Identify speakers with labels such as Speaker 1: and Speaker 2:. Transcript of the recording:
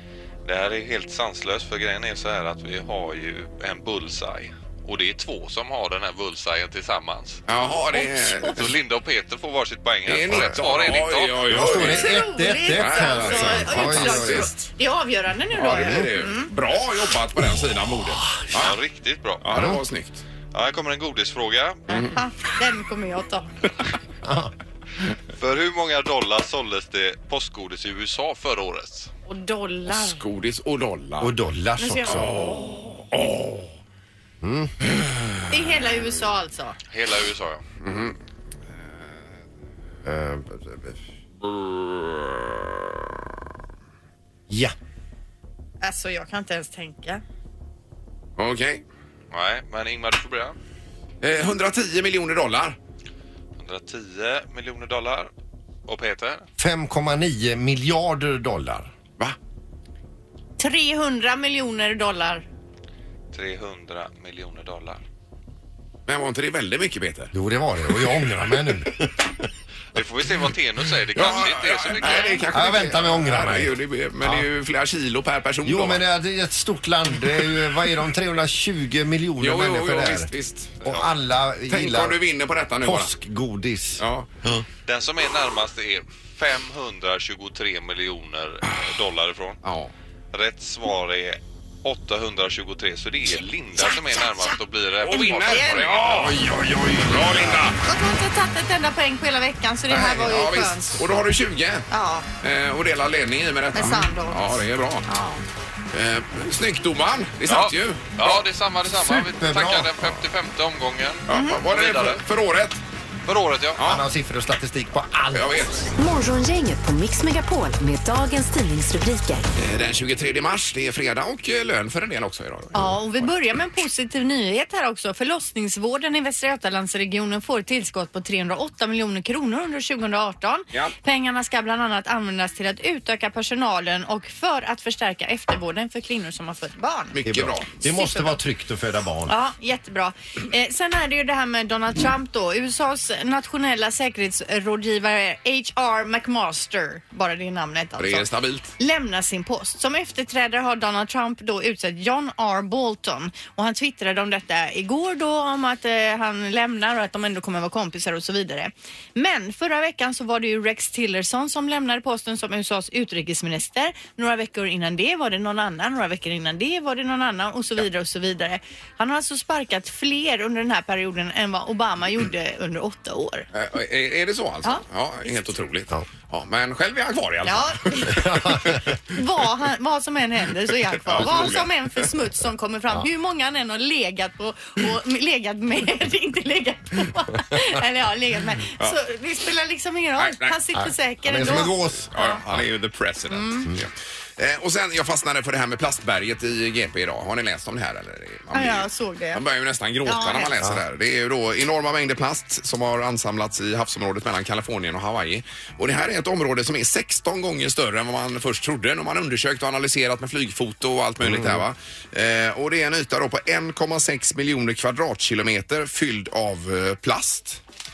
Speaker 1: Det här är helt sanslöst för grejen är så här att vi har ju en bullseye. Och det är två som har den här bullseyen tillsammans.
Speaker 2: Jaha, det är...
Speaker 1: Så Linda och Peter får varsitt poäng här.
Speaker 2: Det är
Speaker 1: Och Rätt svar är 19.
Speaker 2: Oj, oj,
Speaker 3: Då står
Speaker 2: oj.
Speaker 3: det
Speaker 4: Otroligt
Speaker 3: 1-1-1 här
Speaker 4: alltså.
Speaker 3: alltså. Oj, oj, oj.
Speaker 4: Utslagsfråga. Det är avgörande nu då.
Speaker 2: Ja, det blir det ju. Bra jobbat på den sidan bordet.
Speaker 1: Ja, riktigt bra.
Speaker 2: Ja, det var snyggt.
Speaker 1: Ja, här kommer en godisfråga.
Speaker 2: Mm.
Speaker 4: Ha, Den kommer jag ta.
Speaker 1: För hur många dollar såldes det postgodis i USA förra året?
Speaker 4: Och dollar.
Speaker 2: Godis och
Speaker 3: Och
Speaker 2: dollar.
Speaker 3: dollars
Speaker 4: Nu ser jag.
Speaker 3: också.
Speaker 4: I hela USA alltså.
Speaker 1: Hela USA, ja.
Speaker 3: Eh, Ja.
Speaker 4: Alltså jag kan inte ens tänka.
Speaker 2: Okej.
Speaker 1: Nej, men Ingmar, du får börja.
Speaker 2: Eh, 110 miljoner dollar.
Speaker 1: 110 miljoner dollar. Och Peter?
Speaker 3: 5,9 miljarder dollar.
Speaker 2: Va?
Speaker 4: 300 miljoner dollar.
Speaker 1: 300 miljoner dollar.
Speaker 2: Men var inte det väldigt mycket, Peter?
Speaker 3: Jo, det var det. Och jag ångrar mig nu.
Speaker 1: Vi får vi se vad Tenus säger. Det kanske inte är så mycket.
Speaker 2: nej, det kanske
Speaker 3: Ja, jag
Speaker 2: inte är.
Speaker 3: väntar med ångrar mig.
Speaker 2: Nej, det är ju- Men det är ju flera kilo per person.
Speaker 3: Ah. Jo,
Speaker 2: då,
Speaker 3: men
Speaker 2: va?
Speaker 3: det är det är ett stort land. Det är ju, vad är de, 320 miljoner
Speaker 2: Jo, jo,
Speaker 3: människor
Speaker 2: jo,
Speaker 3: där.
Speaker 2: visst, visst. Ja.
Speaker 3: Och alla
Speaker 2: Tänk
Speaker 3: gillar
Speaker 2: om du vinner på detta nu bara.
Speaker 3: påskgodis.
Speaker 2: Ja.
Speaker 1: Den som är närmast är 523 miljoner eh, dollar ifrån.
Speaker 2: ja.
Speaker 1: Rätt svar är 823 så det är Linda som är närmast och blir det.
Speaker 2: Och vinner!
Speaker 1: Ja,
Speaker 2: Ja, Oj, oj, oj. Bra Linda!
Speaker 4: Jag har inte tagit ett enda poäng på hela veckan så det här var ju
Speaker 2: ja,
Speaker 4: skönt.
Speaker 2: visst. Och då har du 20
Speaker 4: Ja.
Speaker 2: eh, och delar ledning i med detta.
Speaker 4: Med Sandholt.
Speaker 2: Ja, det är bra. Eh, snyggt domaren, det satt ju.
Speaker 1: Ja, detsamma, detsamma. Vi
Speaker 3: Superbra.
Speaker 1: tackar den 55 omgången.
Speaker 2: Ja, vad Var det det
Speaker 1: Vidare.
Speaker 2: för, för året?
Speaker 1: För året, ja.
Speaker 3: Han har siffror och statistik på allt.
Speaker 2: Jag vet.
Speaker 5: Morgongänget på Mix Megapol med dagens tidningsrubriker.
Speaker 2: Eh, Den 23 mars, det är fredag och eh, lön för en del också idag.
Speaker 4: Ja, och vi börjar med en positiv nyhet här också. Förlossningsvården i Västra Götalandsregionen får ett tillskott på 308 miljoner kronor under 2018.
Speaker 2: Ja.
Speaker 4: Pengarna ska bland annat användas till att utöka personalen och för att förstärka eftervården för kvinnor som har fött barn.
Speaker 2: Mycket
Speaker 3: Det är
Speaker 2: bra.
Speaker 3: bra. Det måste vara tryggt att föda barn.
Speaker 4: Ja, jättebra. Eh, sen är det ju det här med Donald Trump då. USAs nationella säkerhetsrådgivare H.R. McMaster, bara det namnet alltså
Speaker 2: Det är stabilt.
Speaker 4: lämnar sin post. Som efterträdare har Donald Trump då utsett John R. Bolton och han twittrade om detta igår då om att eh, han lämnar och att de ändå kommer vara kompisar och så vidare. Men förra veckan så var det ju Rex Tillerson som lämnade posten som USAs utrikesminister. Några veckor innan det var det någon annan, några veckor innan det var det någon annan och så vidare och så vidare. Han har alltså sparkat fler under den här perioden än vad Obama gjorde under åtta år.
Speaker 2: Eh, Är, är det så alltså?
Speaker 4: Ja.
Speaker 2: Ja, helt otroligt. Ja. men själv är han kvar i alla
Speaker 4: Ja.
Speaker 2: fall.
Speaker 4: vad, han, vad som än händer så är han kvar.
Speaker 2: Ja,
Speaker 4: vad
Speaker 2: förmodligen.
Speaker 4: som än för smuts som kommer fram. Hur många han än har legat på och legat med, inte legat på, eller ja, legat med. Så det spelar liksom ingen roll.
Speaker 2: Nej, nej,
Speaker 4: han sitter säker
Speaker 3: Han är som en
Speaker 4: ändå.
Speaker 3: gås.
Speaker 2: Ja, han är ju the president.
Speaker 4: Mm.
Speaker 2: Ja. Eh, och sen, jag fastnade för det här med plastberget i GP idag. Har ni läst om det här eller? Man
Speaker 4: Ja,
Speaker 2: blir ju-
Speaker 4: jag såg det.
Speaker 2: Man börjar ju nästan gråta
Speaker 4: Ja,
Speaker 2: när man
Speaker 4: det.
Speaker 2: läser det här. Det är ju då enorma mängder plast som har ansamlats i havsområdet mellan Kalifornien och Hawaii. Och det här är ett område som är 16 gånger större än vad man först trodde när man undersökt och analyserat med flygfoto och allt möjligt där va. Eh, och det är en yta då på 1,6 miljoner kvadratkilometer fylld av eh, plast.